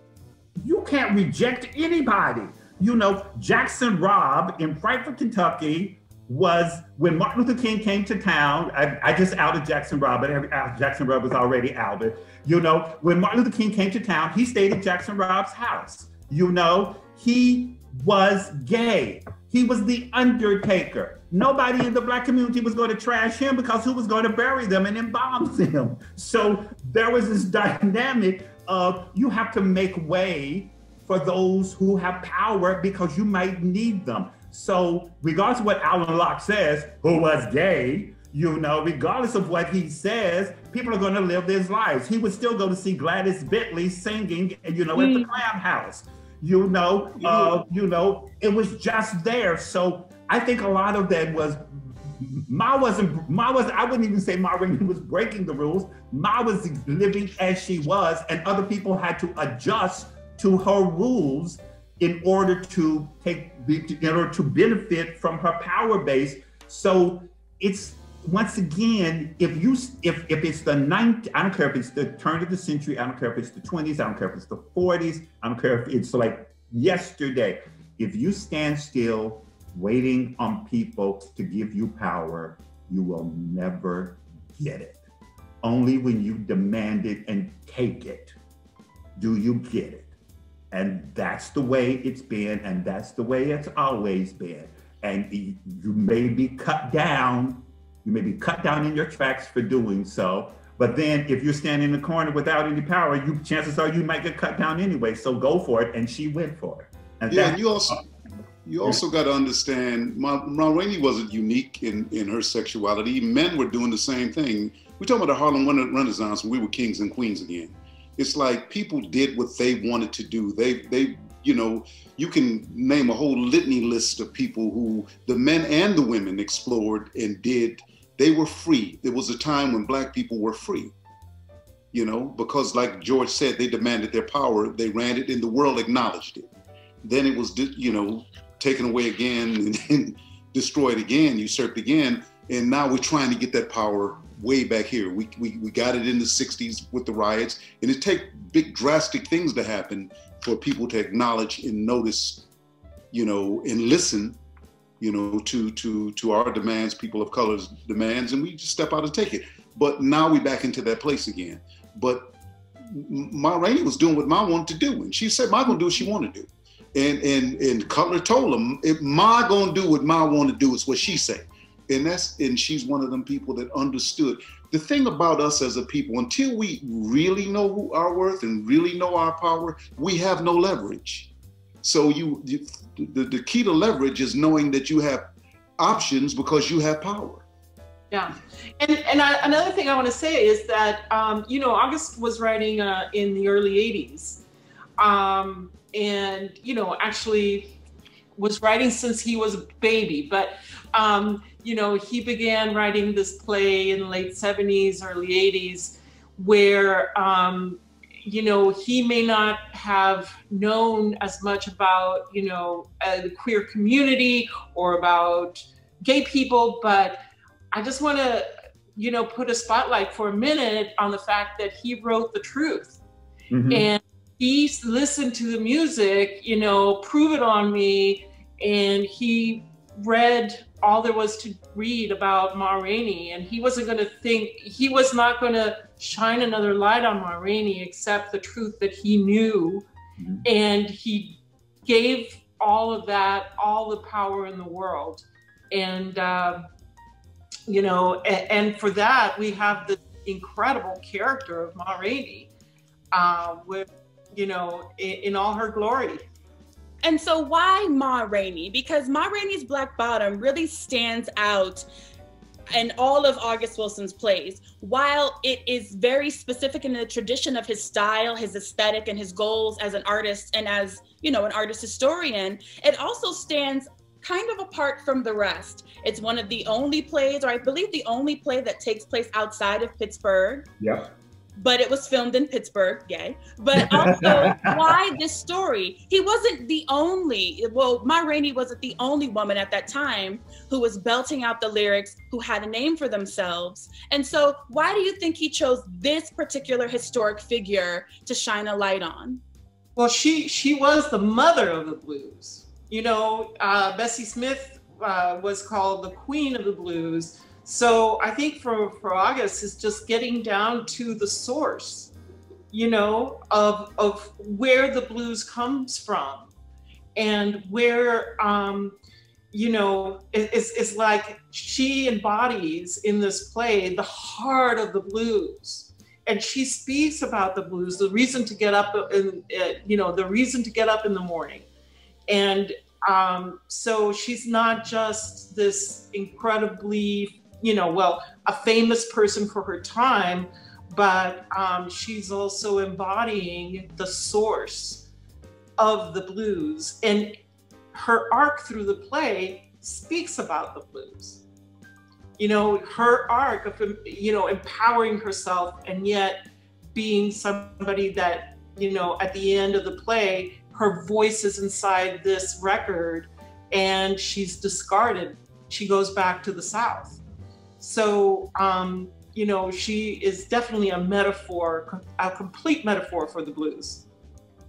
you can't reject anybody. You know, Jackson Robb in Frankfort, Kentucky, was when Martin Luther King came to town. I, I just outed Jackson Robb, but uh, Jackson Robb was already outed. You know, when Martin Luther King came to town, he stayed at Jackson Robb's house. You know, he was gay. He was the undertaker. Nobody in the black community was going to trash him because who was going to bury them and embalm them? So there was this dynamic of you have to make way for those who have power because you might need them. So regardless of what Alain Locke says, who was gay, you know, regardless of what he says, people are going to live their lives. He would still go to see Gladys Bentley singing, you know, mm. at the mm. Clam House. You know, uh, you know, it was just there. So I think a lot of that was Ma wasn't Ma was I wouldn't even say Ma Rainey was breaking the rules. Ma was living as she was, and other people had to adjust to her rules in order to take in order to benefit from her power base. So it's once again, if you if if it's the ninth, I don't care if it's the turn of the century, I don't care if it's the 20s, I don't care if it's the 40s, I don't care if it's like yesterday. If you stand still waiting on people to give you power, you will never get it. Only when you demand it and take it do you get it. And that's the way it's been, and that's the way it's always been. And you may be cut down, you may be cut down in your tracks for doing so. But then if you're standing in the corner without any power, you chances are you might get cut down anyway. So go for it. And she went for it. And yeah, and you also you also got to understand Ma, Ma Rainey wasn't unique in, in her sexuality. Men were doing the same thing. We're talking about the Harlem Renaissance when we were kings and queens again it's like people did what they wanted to do. They they you know you can name a whole litany list of people who the men and the women explored and did. They were free. There was a time when black people were free. You know, because like George said, they demanded their power. They ran it, and the world acknowledged it. Then it was, you know, taken away again and, and destroyed again, usurped again, and now we're trying to get that power way back here. We, we, we got it in the 60s with the riots, and it take big drastic things to happen for people to acknowledge and notice, you know, and listen, you know, to to to our demands, people of color's demands, and we just step out and take it. But now we back into that place again. But Ma Rainey was doing what Ma wanted to do, and she said Ma gonna do what she wanted to do. And and and Cutler told him, if Ma gonna do what Ma want to do, is what she say. and that's and she's one of them people that understood the thing about us as a people until we really know who our worth and really know our power we have no leverage so you, you the, the key to leverage is knowing that you have options because you have power. Yeah. And and I, another thing i want to say is that um, you know august was writing uh, in the early 80s um, and you know actually was writing since he was a baby but um, you know, he began writing this play in the late 70s, early 80s, where, um, you know, he may not have known as much about, you know, uh, the queer community or about gay people, but I just want to, you know, put a spotlight for a minute on the fact that he wrote the truth. Mm-hmm. And he listened to the music, you know, prove it on me, and he read all there was to read about Ma Rainey, and he wasn't going to think he was not going to shine another light on Ma Rainey except the truth that he knew, mm-hmm. and he gave all of that all the power in the world, and uh, you know, and, and, for that we have the incredible character of Ma Rainey, uh, with you know in, in all her glory. And so why Ma Rainey? Because Ma Rainey's Black Bottom really stands out in all of August Wilson's plays. While it is very specific in the tradition of his style, his aesthetic, and his goals as an artist and as, you know, an artist historian, it also stands kind of apart from the rest. It's one of the only plays, or I believe the only play that takes place outside of Pittsburgh. Yep but it was filmed in Pittsburgh, yay. But also, why this story? He wasn't the only, well, Ma Rainey wasn't the only woman at that time who was belting out the lyrics, who had a name for themselves. And so, why do you think he chose this particular historic figure to shine a light on? Well, she she was the mother of the blues. You know, uh, Bessie Smith uh, was called the queen of the blues so I think for, for August is just getting down to the source, you know, of, of where the blues comes from and where, um, you know, it, it's, it's like she embodies in this play the heart of the blues. And she speaks about the blues, the reason to get up in, you know, the reason to get up in the morning. And um, so she's not just this incredibly you know, well, a famous person for her time, but um, she's also embodying the source of the blues. And her arc through the play speaks about the blues. You know, her arc of, you know, empowering herself and yet being somebody that, you know, at the end of the play, her voice is inside this record and she's discarded. She goes back to the South so, um, you know, she is definitely a metaphor, a complete metaphor for the blues.